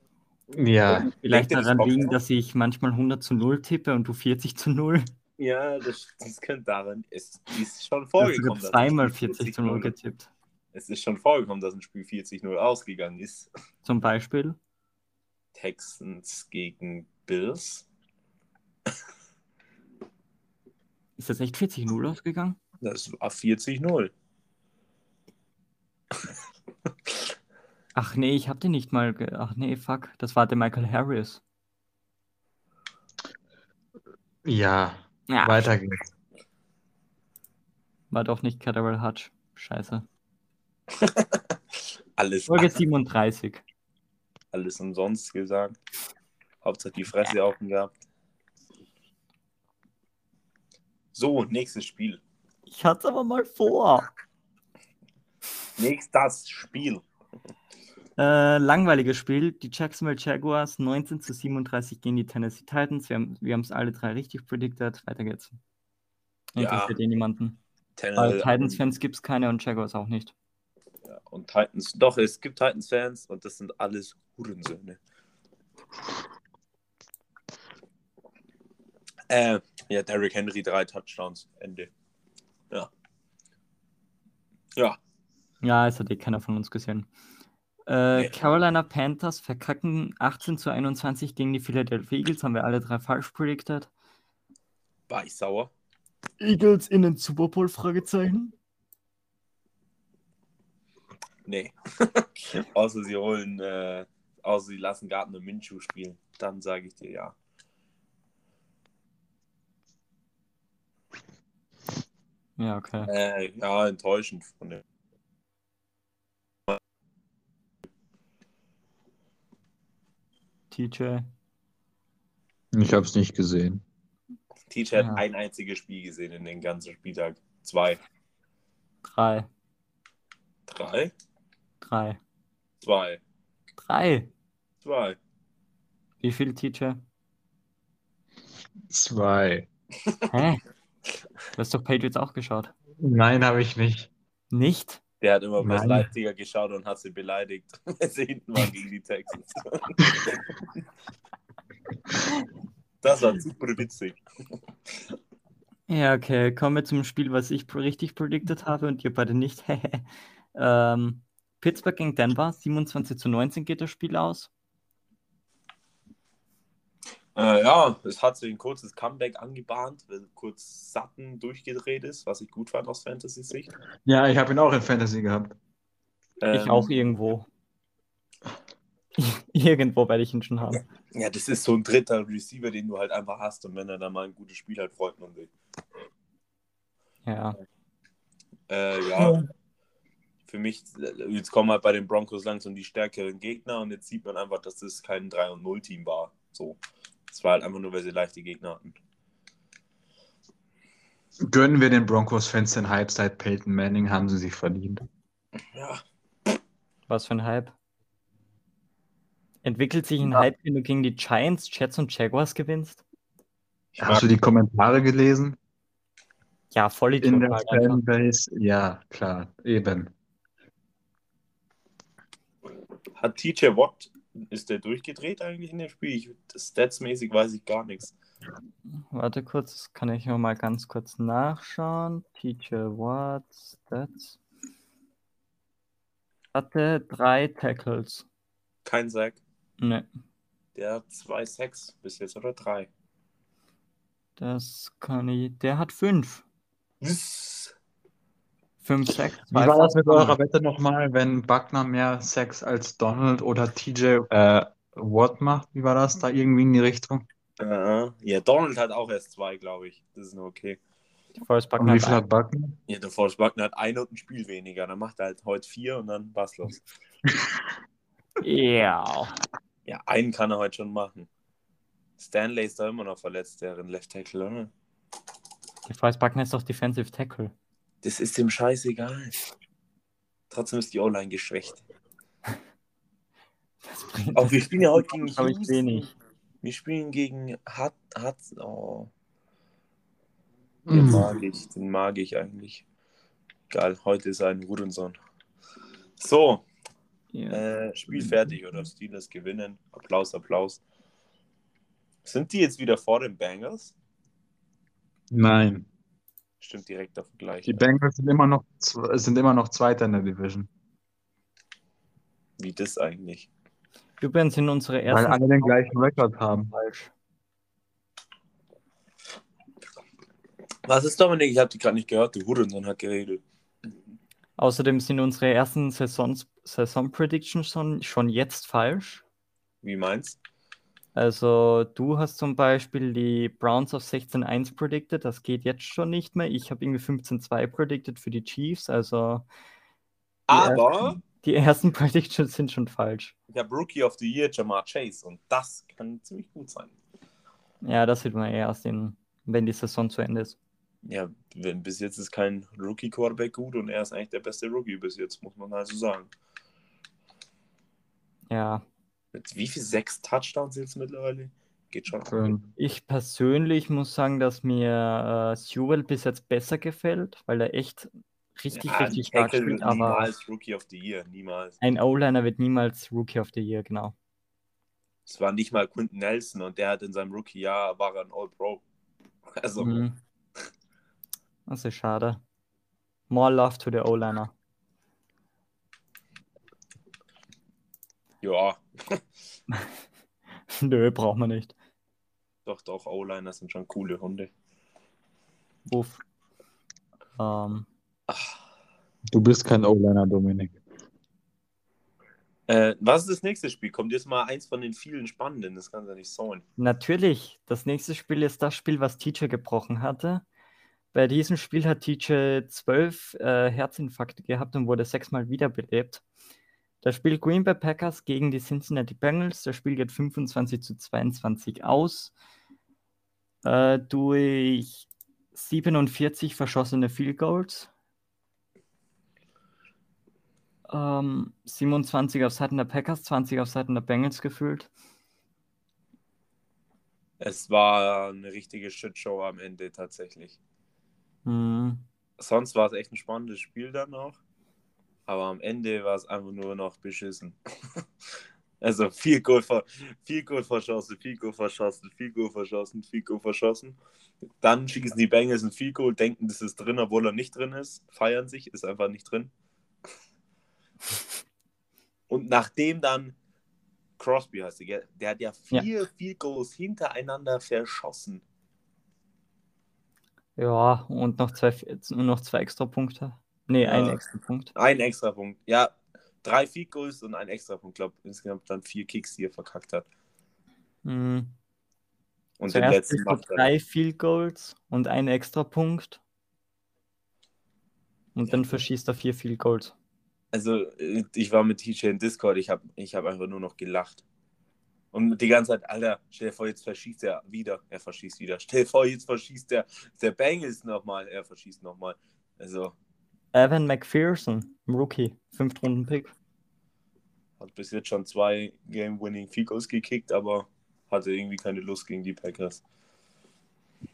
Ja, Vielleicht ihr, das daran kommt liegen, dass ich manchmal 100 zu 0 tippe und du 40 zu 0. Ja, das, das könnte daran. Es ist schon Ich habe vorgekommen. dass ein zweimal Spiel 40 zu 0 40-0 getippt. Es ist schon vorgekommen, dass ein Spiel 40-0 ausgegangen ist. Zum Beispiel. Texans gegen Bills. Ist das echt 40-0 ausgegangen? Das war 40-0. Ach nee, ich hab den nicht mal. Ge Ach nee, fuck. Das war der Michael Harris. ja, Ja, weiter geht's. war doch nicht Caterwell Hutch. Scheiße. Alles, Folge 37. alles umsonst gesagt. Hauptsache die Fresse offen gehabt. So, nächstes Spiel. Ich hatte aber mal vor. Nächstes Spiel. Äh, langweiliges Spiel. Die Jacksonville Jaguars 19 zu 37 gegen die Tennessee Titans. Wir haben es alle drei richtig predicted. Weiter geht's. Ja. Interessiert eh niemanden. Weil Titans-Fans gibt es keine und Jaguars auch nicht. Ja, und Titans, doch, es gibt Titans-Fans und das sind alles Hurensöhne. Äh, ja, Derrick Henry, drei Touchdowns, Ende. Ja. Ja, Ja, es hat eh keiner von uns gesehen. Äh, Nee. Carolina Panthers verkacken 18 zu 21 gegen die Philadelphia Eagles. Haben wir alle drei falsch predicted. war ich sauer. Eagles in den Super Bowl? Fragezeichen. Nee. außer sie holen, äh, außer sie lassen Gartner Minshew spielen. Dann sage ich dir ja. Ja, okay. Äh, ja, enttäuschend von dem. TJ. Ich habe es nicht gesehen. TJ hat Ja. ein einziges Spiel gesehen in den ganzen Spieltag. Zwei. Drei. Drei? Drei. Zwei. Drei. Zwei. Wie viel TJ? Zwei. Hä? Du hast doch Patriots auch geschaut. Nein, habe ich nicht. Nicht? Der hat immer bei Nein. Leipziger geschaut und hat sie beleidigt, weil sie hinten waren gegen die Texans. das war super witzig. Ja, okay. Kommen wir zum Spiel, was ich richtig predicted habe und ihr beide nicht. ähm, Pittsburgh gegen Denver. 27 zu 19 geht das Spiel aus. Äh, ja, es hat sich ein kurzes Comeback angebahnt, weil kurz Satten durchgedreht ist, was ich gut fand aus Fantasy-Sicht. Ja, ich habe ihn auch in Fantasy gehabt. Ich Ähm, auch irgendwo. irgendwo werde ich ihn schon haben. Ja, das ist so ein dritter Receiver, den du halt einfach hast und wenn er da mal ein gutes Spiel hat, freut man sich. Ja. Äh, ja, für mich, jetzt kommen halt bei den Broncos langsam die stärkeren Gegner und jetzt sieht man einfach, dass das kein 3- und 0-Team war. So. Es war halt einfach nur, weil sie leichte Gegner hatten. Gönnen wir den Broncos-Fans den Hype seit Peyton Manning, haben sie sich verdient. Ja, Was für ein Hype. Entwickelt sich ein Ja. Hype, wenn du gegen die Giants, Jets und Jaguars gewinnst? ich Hast du die Kommentare gelesen? Ja, voll In der. Fanbase? Ja, klar, eben. Hat TJ Watt, ist der durchgedreht eigentlich in dem Spiel? Ich, statsmäßig weiß ich gar nichts. Warte kurz, das kann ich noch mal ganz kurz nachschauen. Teacher Watt, Stats. Hatte drei Tackles. Kein Sack. Ne, Der hat zwei Sacks bis jetzt oder drei. Das kann ich. Der hat fünf. Was? Fünf Sacks. Wie war das mit eurer Wette nochmal, wenn Buckner mehr Sex als Donald oder TJ äh, Watt macht? Wie war das da irgendwie in die Richtung? Äh, ja, Donald hat auch erst zwei, glaube ich. Das ist nur okay. Forrest Und Buckner wie hat viel hat Buckner? Ja, der Forrest Buckner hat ein und ein Spiel weniger. Dann macht er halt heute vier und dann war's los. Ja. Ja, einen kann er heute schon machen. Stanley ist da immer noch verletzt, deren Left Tackle, oder? Forrest Buckner ist doch Defensive Tackle. Das ist dem scheißegal. Trotzdem ist die O-Line geschwächt. Auch wir spielen ja heute gegen Houston. wenig. Wir spielen gegen Hut, Hut, oh, den Mm. mag ich, den mag ich eigentlich. Geil, heute ist ein Hurensohn. So, Ja. äh, Spiel fertig oder Steelers gewinnen. Applaus, Applaus. Sind die jetzt wieder vor den Bengals? Nein. Stimmt direkter Vergleich. Die Bengals sind immer noch, sind immer noch Zweiter in der Division. Wie das eigentlich? Übrigens sind unsere Weil ersten alle den gleichen Rekord haben. falsch. Was ist Dominik? Ich habe die gerade nicht gehört. Der Hurensohn hat geredet. Außerdem sind unsere ersten Saisons, Saison Predictions schon, schon jetzt falsch. Wie meinst Also du hast zum Beispiel die Browns auf 16-1 predicted, das geht jetzt schon nicht mehr. Ich habe irgendwie 15-2 predicted für die Chiefs, also die, Aber ersten, die ersten Predictions sind schon falsch. ich habe Rookie of the Year Jamar Chase und das kann ziemlich gut sein. Ja, das sieht man erst, in, wenn die Saison zu Ende ist. Ja, wenn, bis jetzt ist kein Rookie-Quarterback gut und er ist eigentlich der beste Rookie bis jetzt, muss man also sagen. Ja, Mit wie viel? Sechs Touchdowns jetzt mittlerweile? Geht schon. Fünf. ich persönlich muss sagen, dass mir äh, Sewell bis jetzt besser gefällt, weil er echt richtig, Ja, richtig stark spielt, wird aber niemals Rookie of the Year, niemals. ein O-Liner wird niemals Rookie of the Year, genau. Es war nicht mal Quinton Nelson und der hat in seinem Rookie-Jahr war ein All-Pro. Also, Mhm. Das ist schade. More love to the O-Liner. ja, Nö, braucht man nicht. doch, doch, O-Liner sind schon coole Hunde. Uff. Ähm, Du bist kein O-Liner, Dominik. Äh, was ist das nächste Spiel? Kommt jetzt mal eins von den vielen spannenden, das kann ja nicht sein. natürlich, das nächste Spiel ist das Spiel, was TJ gebrochen hatte. Bei diesem Spiel hat TJ zwölf äh, Herzinfarkte gehabt und wurde sechsmal wiederbelebt. Das Spiel Green Bay Packers gegen die Cincinnati Bengals. Das Spiel geht 25 zu 22 aus. Äh, durch 47 verschossene Field Goals. Ähm, 27 auf Seiten der Packers, 20 auf Seiten der Bengals gefühlt. Es war eine richtige Shitshow am Ende tatsächlich. Hm. Sonst war es echt ein spannendes Spiel dann noch. Aber am Ende war es einfach nur noch beschissen. also viel Goal, ver viel Goal verschossen, viel Goal verschossen, viel Goal verschossen, viel Goal verschossen. Dann schießen die Bengals ein viel Goal, denken, das ist drin, obwohl er nicht drin ist. Feiern sich, ist einfach nicht drin. Und nachdem dann Crosby heißt der, der hat ja vier Field Goals hintereinander verschossen. Ja, und noch zwei, noch zwei extra Punkte. Nee, Ja. ein extra Punkt. Ein extra Punkt. Ja, drei Field Goals und ein extra Punkt. Ich glaube, insgesamt dann vier Kicks, die er verkackt hat. Hm. Und den Zuerst letzten kriegst du macht er. drei Field Goals und einen extra Punkt. Und dann verschießt er vier Field Goals. Also, äh, ich war mit TJ in Discord, ich habe ich hab einfach nur noch gelacht. Und die ganze Zeit, Alter, stell dir vor, jetzt verschießt er wieder. Er verschießt wieder. Stell dir vor, jetzt verschießt der, der Bengals nochmal. Er verschießt nochmal. Also, Evan McPherson, Rookie, Fünftrunden-Pick. hat bis jetzt schon zwei Game-Winning Goals gekickt, aber hatte irgendwie keine Lust gegen die Packers.